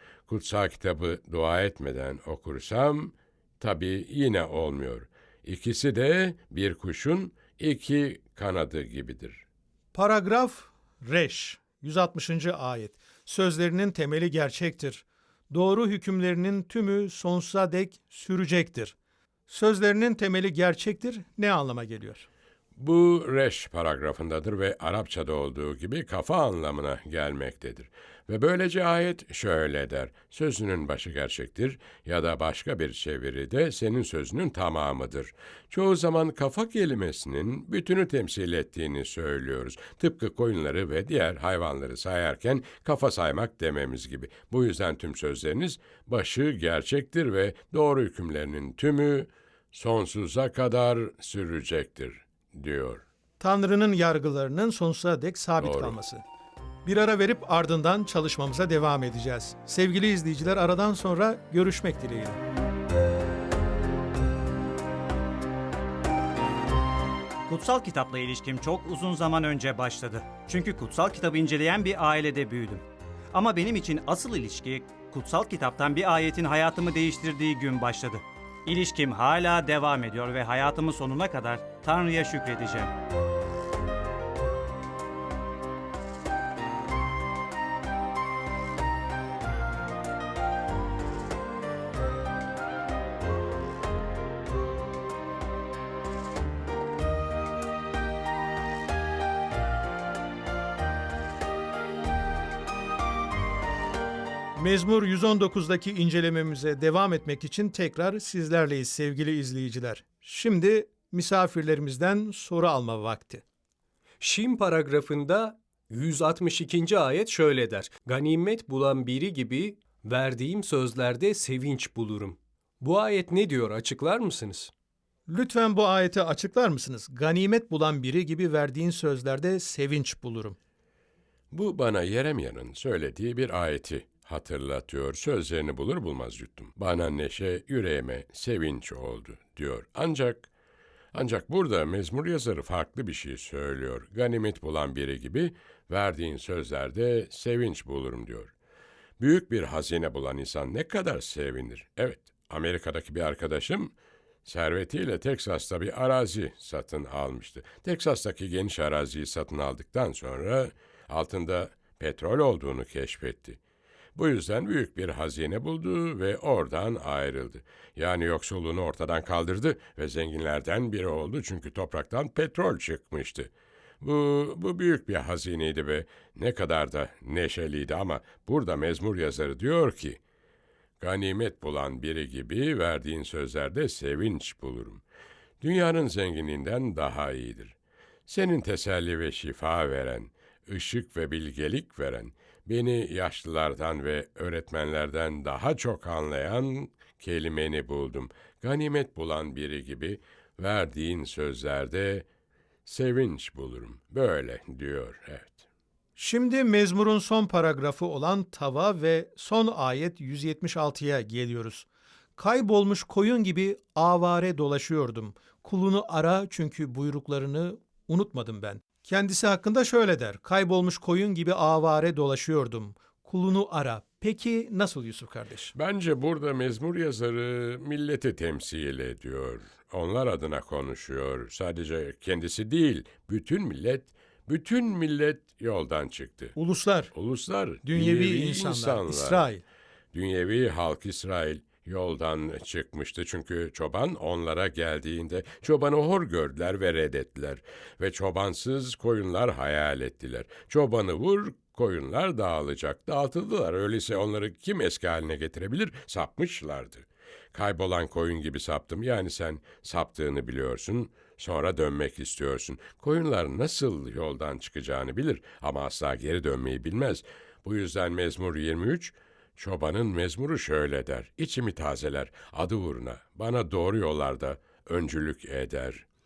Kutsal kitabı dua etmeden okursam tabii yine olmuyor. İkisi de bir kuşun iki kanadı gibidir. Paragraf Reş 160. ayet. Sözlerinin temeli gerçektir. Doğru hükümlerinin tümü sonsuza dek sürecektir. Sözlerinin temeli gerçektir ne anlama geliyor? Bu reş paragrafındadır ve Arapçada olduğu gibi kafa anlamına gelmektedir. Ve böylece ayet şöyle der. Sözünün başı gerçektir ya da başka bir çeviride senin sözünün tamamıdır. Çoğu zaman kafa kelimesinin bütünü temsil ettiğini söylüyoruz. Tıpkı koyunları ve diğer hayvanları sayarken kafa saymak dememiz gibi. Bu yüzden tüm sözleriniz başı gerçektir ve doğru hükümlerinin tümü sonsuza kadar sürecektir diyor. Tanrı'nın yargılarının sonsuza dek sabit Doğru. kalması. Bir ara verip ardından çalışmamıza devam edeceğiz. Sevgili izleyiciler aradan sonra görüşmek dileğiyle. Kutsal kitapla ilişkim çok uzun zaman önce başladı. Çünkü kutsal kitabı inceleyen bir ailede büyüdüm. Ama benim için asıl ilişki kutsal kitaptan bir ayetin hayatımı değiştirdiği gün başladı. İlişkim hala devam ediyor ve hayatımın sonuna kadar Tanrı'ya şükredeceğim. Mezmur 119'daki incelememize devam etmek için tekrar sizlerleyiz sevgili izleyiciler. Şimdi misafirlerimizden soru alma vakti. Şim paragrafında 162. ayet şöyle der. Ganimet bulan biri gibi verdiğim sözlerde sevinç bulurum. Bu ayet ne diyor açıklar mısınız? Lütfen bu ayeti açıklar mısınız? Ganimet bulan biri gibi verdiğin sözlerde sevinç bulurum. Bu bana Yeremya'nın söylediği bir ayeti hatırlatıyor. Sözlerini bulur bulmaz yuttum. Bana neşe, yüreğime sevinç oldu diyor. Ancak ancak burada mezmur yazarı farklı bir şey söylüyor. Ganimet bulan biri gibi verdiğin sözlerde sevinç bulurum diyor. Büyük bir hazine bulan insan ne kadar sevinir. Evet, Amerika'daki bir arkadaşım servetiyle Teksas'ta bir arazi satın almıştı. Teksas'taki geniş araziyi satın aldıktan sonra altında petrol olduğunu keşfetti. Bu yüzden büyük bir hazine buldu ve oradan ayrıldı. Yani yoksulluğunu ortadan kaldırdı ve zenginlerden biri oldu çünkü topraktan petrol çıkmıştı. Bu, bu büyük bir hazineydi ve ne kadar da neşeliydi ama burada mezmur yazarı diyor ki, Ganimet bulan biri gibi verdiğin sözlerde sevinç bulurum. Dünyanın zenginliğinden daha iyidir. Senin teselli ve şifa veren, ışık ve bilgelik veren, Beni yaşlılardan ve öğretmenlerden daha çok anlayan kelimeni buldum. Ganimet bulan biri gibi verdiğin sözlerde sevinç bulurum. Böyle diyor, evet. Şimdi mezmurun son paragrafı olan tava ve son ayet 176'ya geliyoruz. Kaybolmuş koyun gibi avare dolaşıyordum. Kulunu ara çünkü buyruklarını unutmadım ben. Kendisi hakkında şöyle der. Kaybolmuş koyun gibi avare dolaşıyordum. Kulunu ara. Peki nasıl Yusuf kardeş? Bence burada mezmur yazarı milleti temsil ediyor. Onlar adına konuşuyor. Sadece kendisi değil, bütün millet, bütün millet yoldan çıktı. Uluslar, Uluslar, dünyevi, insanlar, İsrail. Dünyevi halk İsrail yoldan çıkmıştı çünkü çoban onlara geldiğinde çobanı hor gördüler ve reddettiler ve çobansız koyunlar hayal ettiler. Çobanı vur, koyunlar dağılacak. Dağıtıldılar. Öyleyse onları kim eski haline getirebilir? Sapmışlardı. Kaybolan koyun gibi saptım. Yani sen saptığını biliyorsun, sonra dönmek istiyorsun. Koyunlar nasıl yoldan çıkacağını bilir ama asla geri dönmeyi bilmez. Bu yüzden Mezmur 23 Çobanın mezmuru şöyle der. İçimi tazeler, adı uğruna, bana doğru yollarda öncülük eder.